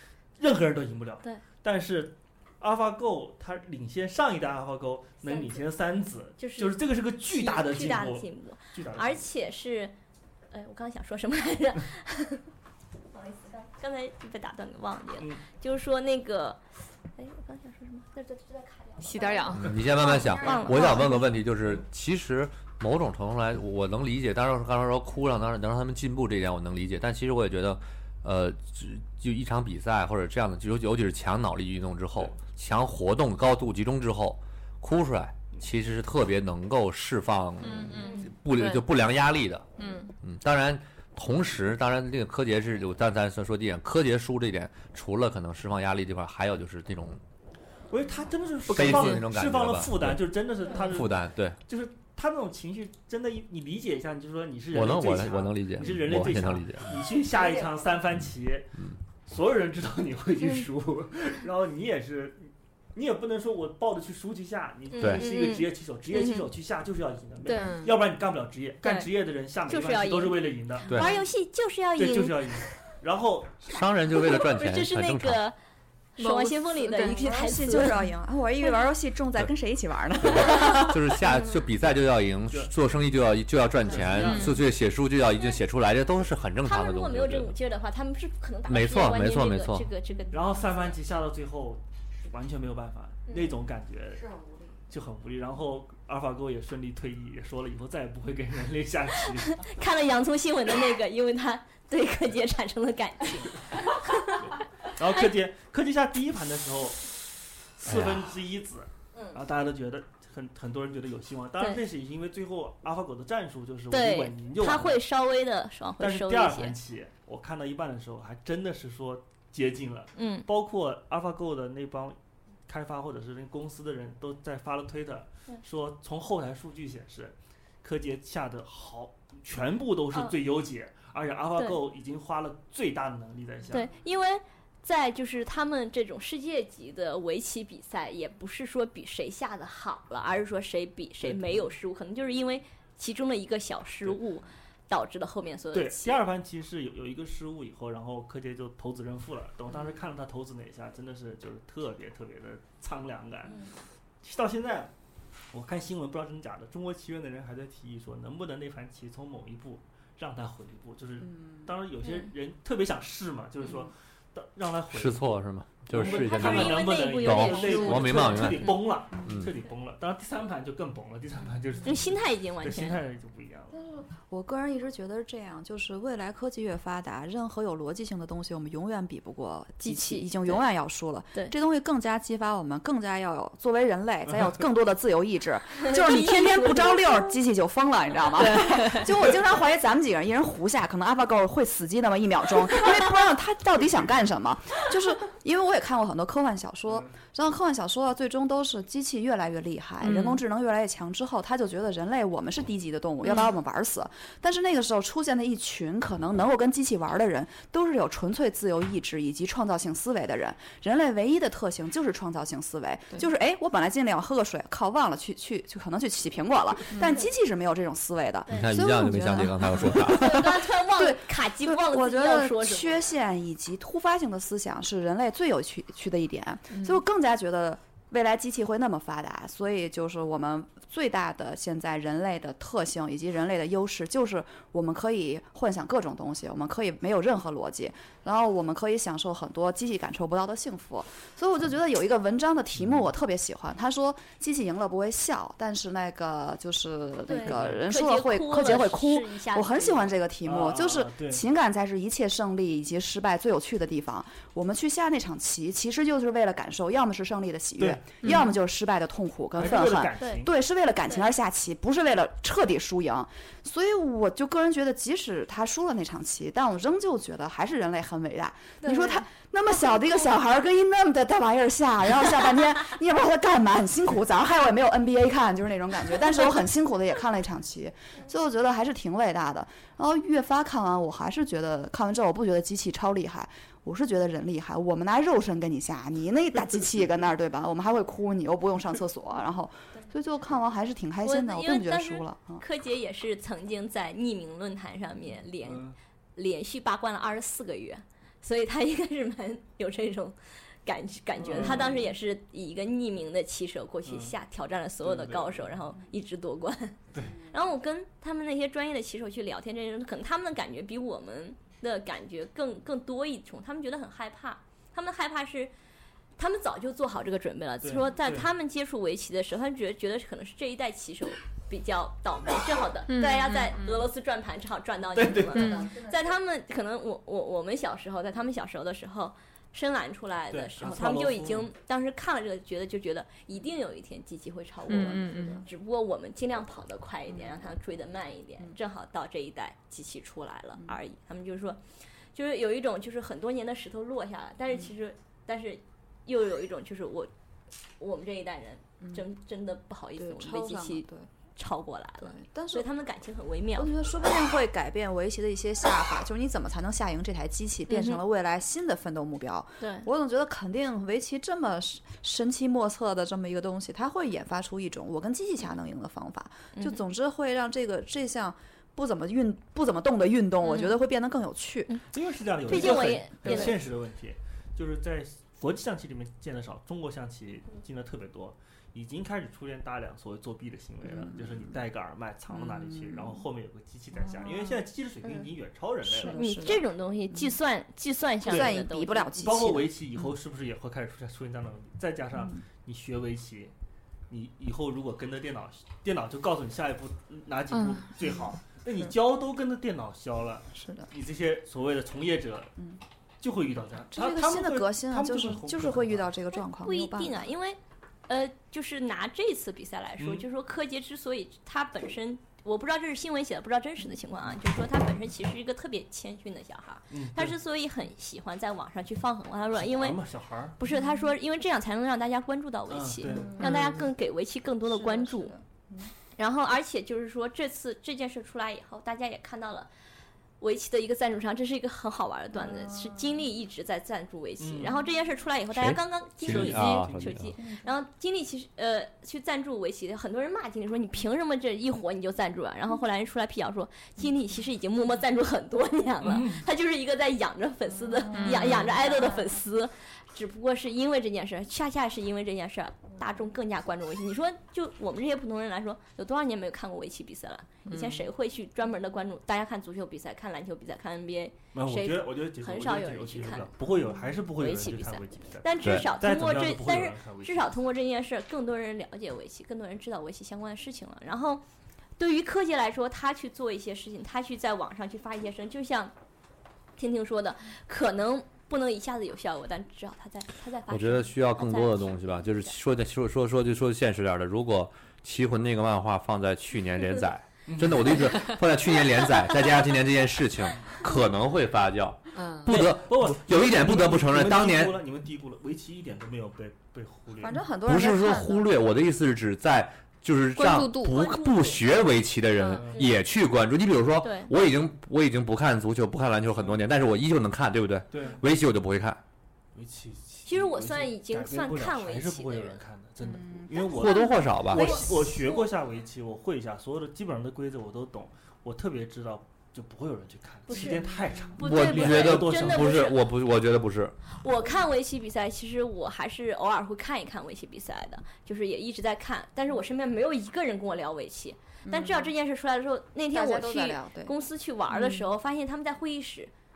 任何人都赢不了。对，但是 AlphaGo 它领先上一代 AlphaGo 能领先三子，就就是这个是个巨大的巨进大的步，进步，巨大的进步而且是，哎，我刚刚想说什么来着？不好意思，刚刚才被打断给忘记了，嗯就是说那个，哎，我刚想说什么？这这这在卡掉了，洗点儿痒。嗯你先慢慢想忘了。我想问个问题，就是其实某种程度上来，我能理解。当然，刚才说哭让，当然能让他们进步这一点我能理解。但其实我也觉得，呃，就就一场比赛或者这样的，尤尤其是强脑力运动之后，强活动高度集中之后，哭出来其实是特别能够释放嗯嗯不对就不良压力的。嗯，嗯，当然，同时，当然，这个柯洁是有，但咱说说这一点，柯洁输这一点，除了可能释放压力这块儿，还有就是这种我觉得他真的是不甘心释放那种了感觉释放了吧负担，就真的是他是负担。对，就是他那种情绪，真的你理解一下，你就说你是人我类能，最我能，强，我能理解，你是人类我最也强能嗯理解。你去下一场三番棋，所有人知道你会嗯去输，然后你也是，你也不能说我抱着去输去下，你对是一个职业棋手，职业棋手去下就是要赢的，嗯对，要不然你干不了职业，干职业的人下每一就是要盘棋赢都是为了赢的，对玩游戏就是要对，就是赢，要赢。然后商人就为了赚不是 钱，这是很那正常。个《守望先锋》里的对一句台游词，戏就是要赢 啊！我还以为玩游戏重在跟谁一起 玩呢。就是下嗯就比赛就要赢对，做生意就要就要赚钱，嗯就就写书就要一定写出来，这都是很正他常们的如果东西没。有我这觉股得劲儿的话，他们是不可能打到没世界错冠没军错这没个错这个这个。然后三盘棋下到最后，完全没有办法，嗯那种感觉是很无力。就很无力。然后阿尔法狗也顺利退役，也说了以后再也不会跟人类下棋。 看了洋葱新闻的那个，因为他对柯洁产生了感情。然后柯洁柯洁下第一盘的时候，四分之一子，嗯然后大家都觉得很很多人觉得有希望，当然那是因为最后阿尔法狗的战术就是我一对稳赢就，完他了。会稍微的往回但是收第二一些盘。棋我看到一半的时候，还真的是说接近了，嗯，包括 AlphaGo 的那帮开发或者是那公司的人都在发了推特嗯，说从后台数据显示，柯洁下的好全部都是最优解，而且 AlphaGo 已经花了最大的能力在下。对，因为在就是他们这种世界级的围棋比赛，也不是说比谁下的好了，而是说谁比谁对没有失误，可能就是因为其中的一个小失误，导致了后面所有对，的第棋。二盘其实是有有一个失误以后，然后柯洁就投子认负了。等我当时看了他投子那一下，真的是就是特别特别的苍凉感。到现在，我看新闻不知道真的假的，中国棋院的人还在提议说，能不能那盘棋从某一步让他回一步，就是当然有嗯些人特别想试嘛，就是说当让他回试错是吗？就是试一下他看是看因为能不内能部有有点内失部误我明白我明白彻底崩了，彻嗯，底崩了。当然第三盘就更崩了，第三盘就是就嗯心态已经完对心全。态就不一样了。我个人一直觉得是这样，就是未来科技越发达，任何有逻辑性的东西，我们永远比不过机机器已经永远要输了。对这东西更加激发我们，更加要有作为人 类，咱有更多的自由意志。就是你天天不着六儿，机器就疯了，你知道吗？ 就我经常怀疑咱们几个人，一人胡下，可能 AlphaGo 会死机那么一秒钟，因为不知道他到底想干什么。就是因为我也看过很多科幻小说，然后科幻小说啊，最终都是机器越来越厉害，人工智能越来越强之后，他就觉得人类我们是低级的动物，要把我们玩死。但是那个时候出现的一群可能能够跟机器玩的人，都是有纯粹自由意志以及创造性思维的人。人类唯一的特性就是创造性思维，就是哎，我本来进来要喝个水，靠，忘了去去去，可能去洗苹果了。但机器是没有这种思维的。你看一所以我样就没觉得想起刚才我说啥。我刚刚突然忘了对卡机，忘了我自觉己要说得什么。嗯缺陷以及突发性的思想是人类最有趣趣的一点，所以我更加觉得。未来机器会那么发达，所以就是我们最大的现在人类的特性以及人类的优势，就是我们可以幻想各种东西，我们可以没有任何逻辑，然后我们可以享受很多机器感受不到的幸福。所以我就觉得有一个文章的题目我特别喜欢，他说机器赢了不会笑，但是那个就是那个对人柯输了洁会哭柯洁了会哭是一下，我子很喜哭欢这个题目，就是啊对情感才是一切胜利以及失败最有趣的地方。我们去下那场棋，其实就是为了感受，要么是胜利的喜悦，对嗯啊要么就是失败的痛苦跟还是愤为了恨感。情对，是为了感情而下棋，不是为了彻底输赢。所以我就个人觉得，即使他输了那场棋，但我仍旧觉得还是人类很伟大。你说他那么小的一个小孩儿跟一那么的大玩意儿下，然后下半天你也不知道他干嘛，很辛苦。早上害我也没有 NBA 看，就是那种感觉。但是我很辛苦的也看了一场棋，所以我觉得还是挺伟大的。然后越发看完，我还是觉得看完之后，我不觉得机器超厉害。我是觉得人厉害，我们拿肉身跟你下，你那大机器跟那儿对吧？我们还会哭，你又不用上厕所，然后，所以最后看完还是挺开心的，我因为并不觉得当时输了。嗯柯洁也是曾经在匿名论坛上面嗯连、连续八冠了二十四个月，所以他应该是蛮有这种感感觉的。他当时也是以一个匿名的棋手过嗯去下、挑战了所有的高手，然后一直夺冠。对。 然后我跟他们那些专业的棋手去聊天，这些可能他们的感觉比我们的感觉更更多一种，他们觉得很害怕，他们害怕是。他们早就做好这个准备了，对说在对他们接触围棋的时候，他们觉得觉得可能是这一代棋手比较倒霉，正好的嗯大家嗯在嗯俄罗斯转盘正好转到你们了。对嗯在他们可能我我我们小时候，在他们小时候的时候，深蓝出来的对时候，啊他们就已萨洛经夫当时看了这个，觉得就觉得一定有一天机器会超过我嗯们，嗯嗯只不过我们尽量跑得快一点，让它追得慢一点，嗯正好到这一代机器出来了而已。他们就是说，就是有一种就是很多年的石头落下来，但嗯是其实、但是又有一种就是我我们这一代人嗯真、真的不好意思，我们被超机上器了对超过来了，但所以他们感情很微妙。我觉得说不定会改变围棋的一些下法，就是你怎么才能下赢这台机器，变嗯成了未来新的奋斗目标。对我总觉得肯定围棋这么神神奇莫测的这么一个东西，它会研发出一种我跟机器下能赢的方法。就嗯总之会让这个这项不怎么运不怎么动的运动，嗯我觉得会变得更有趣。因为是这样的，有毕一竟个我很也很变得现实的问题，就是在国际象棋里面见的少，中国象棋进的特别多，已经开始出现大量所谓作弊的行为了，就是嗯你带一个耳麦藏到哪里去，然后后面有个机器在下，因为现在机器的水平已经远超人类了。嗯你这种东西计算、计算上对面的东西嗯包括围棋以后是不是也会开始出现出现这样的问题？再加上你学围棋，你以后如果跟着电脑，电脑就告诉你下一步哪几步嗯 最好，那你教都跟着电脑教了，是的，你这些所谓的从业者，嗯就会遇到这样，这是一他个他新的们会革新啊，他们就是会就是会遇到这个状况，不没一有办定啊法，因为呃，就是拿这次比赛来说，嗯就是说柯洁之所以他本身，我不知道这是新闻写的，不知道真实的情况啊，就是说他本身其实是一个特别谦逊的小孩儿，嗯他对之所以很喜欢在网上去放狠话，他说因为小孩嘛小孩儿不是他说因为这样才能让大家关注到围嗯棋对，啊让大家更给围棋更多的关注。然后，而且就是说，这次这件事出来以后，大家也看到了围棋的一个赞助商，这是一个很好玩的段子，是金立一直在赞助围棋。嗯然后这件事出来以后，谁大家刚刚金金立立已啊经手金立机，然后金立其实呃去赞助围棋，很多人骂金立说你凭什么这一火你就赞助啊？然后后来人出来辟谣说金立其实已经默默赞助很多年了，嗯他就是一个在养着粉丝的养养着 idol 的粉丝。只不过是因为这件事，恰恰是因为这件事，大众更加关注围棋。你说，就我们这些普通人来说，有多少年没有看过围棋比赛了？以前嗯谁会去专门的关注？大家看足球比赛、看篮球比赛、看 NBA，没有，我谁觉得我觉得解决很少有我觉得人解去决不看了。不会有，还是不会有围人棋去比看赛围棋比赛。但至少再通过怎么样这都，不会但有是人看围棋至少通过这件事，更多人了解围棋，更多人知道围棋相关的事情了。然后，对于柯洁来说，他去做一些事情，他去在网上去发一些声，就像听听说的，可能不能一下子有效果，但至少他在他在发声。，我觉得需要更多的东西吧，就是说的说说说就说现实点儿的，如果《棋魂》那个漫画放在去年连载嗯真的我的意思，放在去年连载，再加上今年这件事情，可能会发酵。不得不不有一点不得不承认，当你们低估年了你们低估了围棋一点都没有被被忽略。反正很多人不是在说看嗯忽略，我的意思是指在就是让关注度不关注度不学围棋的嗯人也去关注。你比如说对，我已经我已经不看足球、不看篮球很多年，但是我依旧能看，对不对？对围棋我就不会看。围棋，其其实我算已经算看围还是棋不会的有人人看的，真的，因为嗯我或多或少吧我我学过下围棋，我会一下所有的基本上的规则我都懂，我特别知道就不会有人去看，不是时间太长。不我对不觉得对真的不是是，我不，我觉得不是。我看围棋比赛，其实我还是偶尔会看一看围棋比赛的，就是也一直在看。但是我身边没有一个人跟我聊围棋。但至少这件事出来的时候，那天嗯大家我都去在聊对嗯公司去玩的时候，发现他们在会议室